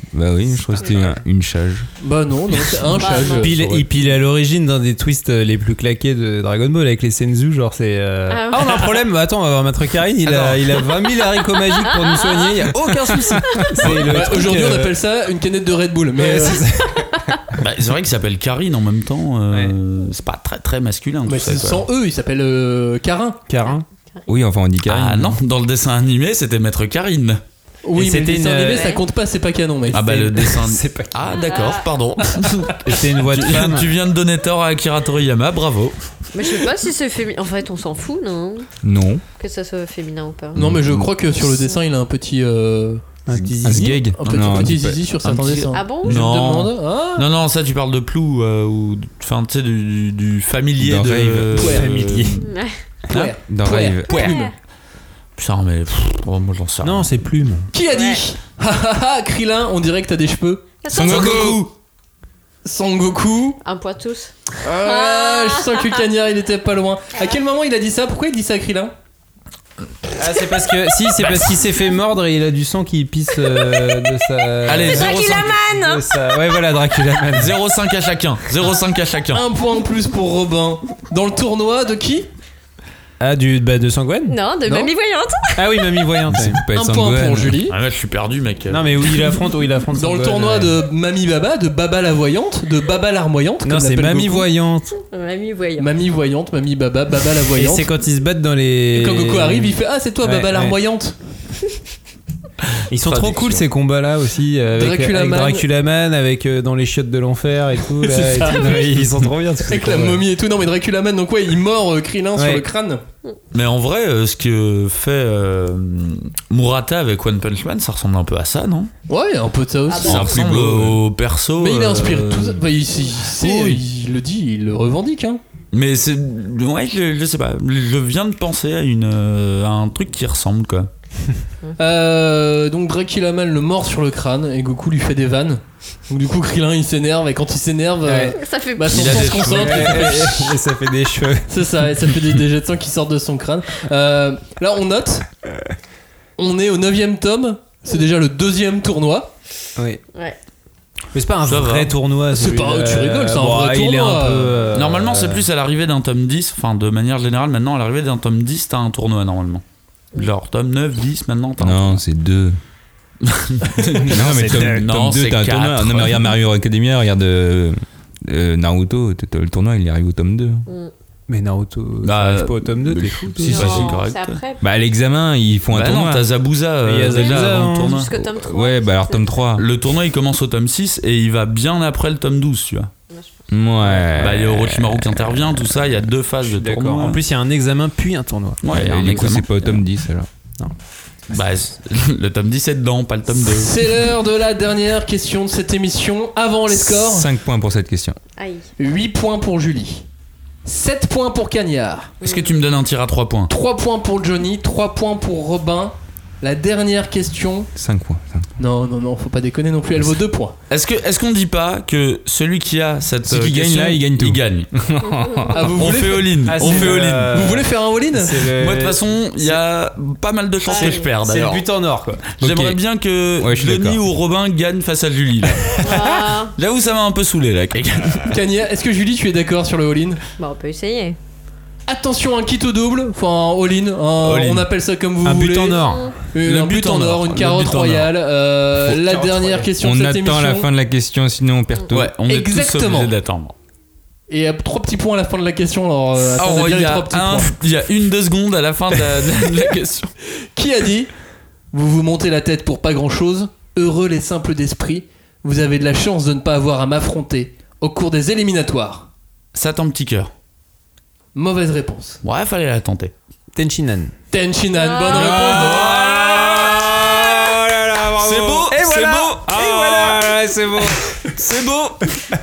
Bah oui, je trouve que c'était un- une chage. Bah non, non, c'est un Bah, chage. non. Pile, et puis il est à l'origine d'un des twists euh, les plus claqués de Dragon Ball avec les Senzu, genre c'est. euh, Ah ouais. on a un problème, bah, attends, on va voir Maître Karine, il a, il a 20 000 haricots magiques pour nous soigner, il n'y a aucun souci. C'est le Bah, truc, Aujourd'hui, on euh, appelle ça une canette de Red Bull. Mais euh, ouais, c'est ça. Bah, c'est vrai qu'il s'appelle Karine en même temps. euh, C'est pas très très masculin. mais tout ça, c'est sans quoi. eux, il s'appelle euh, Karin. Karin. Oui, enfin, on dit Karine. Ah non, dans le dessin animé, c'était Maître Karine. Oui, mais le c'était dessin une- animé, ouais. ça compte pas, c'est pas canon, mec. Ah bah le dessin. C'est pas Ah d'accord, pardon. Et C'est une voix de femme. tu viens de donner tort à Akira Toriyama, bravo. Mais je sais pas si c'est féminin. En fait, on s'en fout, non Non. Que ça soit féminin ou pas. Non, mais je crois que sur le dessin, il a un petit. euh, Un petit Un zizi. sgeg. un petit, Non, petit dis pas- zizi sur un certains petit- dessins. Ah bon Je me Non. demande. Ah Non non, ça tu parles de Plou euh, ou enfin tu sais du, du familier D'un de euh, rave. Ouais. familier. Ouais. Ouais. Dans Ouais. Rave. Putain mais pff, oh, moi j'en sais rien. Non, c'est plume. Qui a Ouais. dit Ha ha ha, Krillin, on dirait que t'as des cheveux. Attends, Son Goku. Un poids tous. Euh, Ah, je sens que Cagnard, il était pas loin. À quel moment il a dit ça Pourquoi il dit ça à Krillin Ah, c'est parce que. Si, c'est parce qu'il s'est fait mordre et il a du sang qui pisse euh, de sa. Allez, C'est hein. 0,5 Dracula Man de sa- Ouais, voilà, Dracula Man. 0,5 à chacun. 0,5 à chacun. Un point en plus pour Robin. Dans le tournoi de qui Ah, du, bah, de Sangwen Non, de Non. Mamie Voyante Ah oui, Mamie Voyante. ouais. C'est pas Un être point Sangohan. pour Julie. Ah, là, je suis perdu mec. Non, mais où il affronte, où il affronte Dans le Sangwen, tournoi euh. de Mamie Baba, de Baba la voyante, de Baba l'armoyante. Non, comme c'est l'appelle Mamie Goku. Voyante. Mamie Voyante. Mamie voyante, Mamie Baba, Baba la Et voyante. c'est quand ils se battent dans Et les. quand Goku arrive, il fait Ah, c'est toi, Ouais, Baba ouais. l'armoyante. Ils sont trop Traduction. cool ces combats là aussi euh, avec Dracula avec Man. Dracula Man avec euh, dans les chiottes de l'enfer et tout là, C'est et ça. tout. Ouais, ils sont trop bien tous ces Avec la combats. momie et tout. Non, mais Dracula Man, donc ouais, il mord euh, Krillin sur Ouais. le crâne. Mais en vrai, euh, ce que fait euh, Murata avec One Punch Man, ça ressemble un peu à ça, non Ouais, il y a un peu de ça aussi. Ah bon Ça un ressemble plus beau, au perso. Mais il euh, a inspiré tout ça. Bah, il, il- c'est- oui. il le dit, il le revendique. Hein. Mais c'est. Ouais, je, je sais pas. Je viens de penser à, une, euh, à un truc qui ressemble, quoi. Euh, donc Dracula Man le mord sur le crâne et Goku lui fait des vannes. Donc du coup Krillin il s'énerve et quand il s'énerve, euh, Ouais. Ça fait bah, son Il a sang des se concentre. Ouais, ouais, et ça fait des cheveux. C'est ça, et ça fait des, des jets de sang qui sortent de son crâne. Euh, là on note, on est au 9ème tome, c'est déjà le deuxième tournoi. Oui. Ouais. Mais c'est pas un Ça va. vrai tournoi. C'est pas- celui-là. tu rigoles, c'est un Bon, vrai il est tournoi. un peu, euh, Normalement, c'est plus à l'arrivée d'un tome 10, enfin de manière générale, maintenant à l'arrivée d'un tome 10, t'as un tournoi normalement. Genre tome 9, 10, maintenant t'as un Non, c'est deux. non, mais c'est deux. comme, Non, c'est 2, t'as un tournoi. quatre. Non, mais regarde Mario Academia, regarde euh, euh, Naruto, t- t- le tournoi il arrive au tome 2. Mais Naruto, Bah, bah, pas au tome 2, mais t'es je- fou. toi. si, Non, si, c'est correct. C'est après. Bah, à l'examen, ils font un Bah non, tournoi. t'as Zabuza euh, Il y a déjà Zabuza, avant hein. le tournoi. Jusque tome 3. ouais, bah alors tome 3. Le tournoi il commence au tome 6 et il va bien après le tome 12, tu vois. Ouais. Bah, il y a Orochimaru qui intervient, tout ça, il y a deux phases de D'accord. tournoi. En plus, il y a un examen puis un tournoi. ouais, il y a et un du coup, examen. c'est pas au tome 10 alors. Bah, c'est- le tome 10 est dedans, pas le tome 2. C'est l'heure de la dernière question de cette émission. Avant les scores, 5 points pour cette question. Aïe. 8 points pour Julie. 7 points pour Cagnard. Est-ce que tu me donnes un tir à 3 points 3 points pour Johnny, 3 points pour Robin. La dernière question. 5 points. Non, non, non, faut pas déconner non plus, elle vaut 2 points. Est-ce que est-ce qu'on dit pas que celui qui a cette Celui euh, qui gagne question, là, il gagne tout. Il gagne. Ah, vous on voulez fait faire- all-in. Euh, Ah, on c'est fait le- all-in. Vous voulez faire un all-in C'est le- Moi de toute façon, il y a pas mal de chances que je perde. C'est le d'ailleurs. but en or quoi. J'aimerais Ok. bien que Ouais, je suis Denis d'accord. ou Robin gagnent face à Julie. Là, Ah, Là où ça m'a un peu saoulé là. quelqu'un. Cagnard, est-ce que Julie, tu es d'accord sur le all-in bah, on peut essayer. Attention, un kit au double, enfin un all-in, un- All-in. on appelle ça comme vous Un voulez. but en or. Euh, Le un but, en or, une le carotte but en or. royale. euh, la carotte dernière royale. question On de cette attend émission. la fin de la question, sinon on perd tout. Ouais, on est tous Exactement. obligés d'attendre. Et euh, trois petits points à la fin de la question, alors euh, attendez Oh, bien il les y, trois a petits un- points. il y a une deux secondes à la fin de la, de la question. Qui a dit Vous vous montez la tête pour pas grand chose, heureux les simples d'esprit, vous avez de la chance de ne pas avoir à m'affronter au cours des éliminatoires. Ça tend petit cœur. Mauvaise réponse. Ouais, fallait la tenter. Tenchinan. Tenchinan, Ah. bonne réponse. C'est beau, Et c'est voilà. beau, Ah, ouais, c'est beau. c'est beau.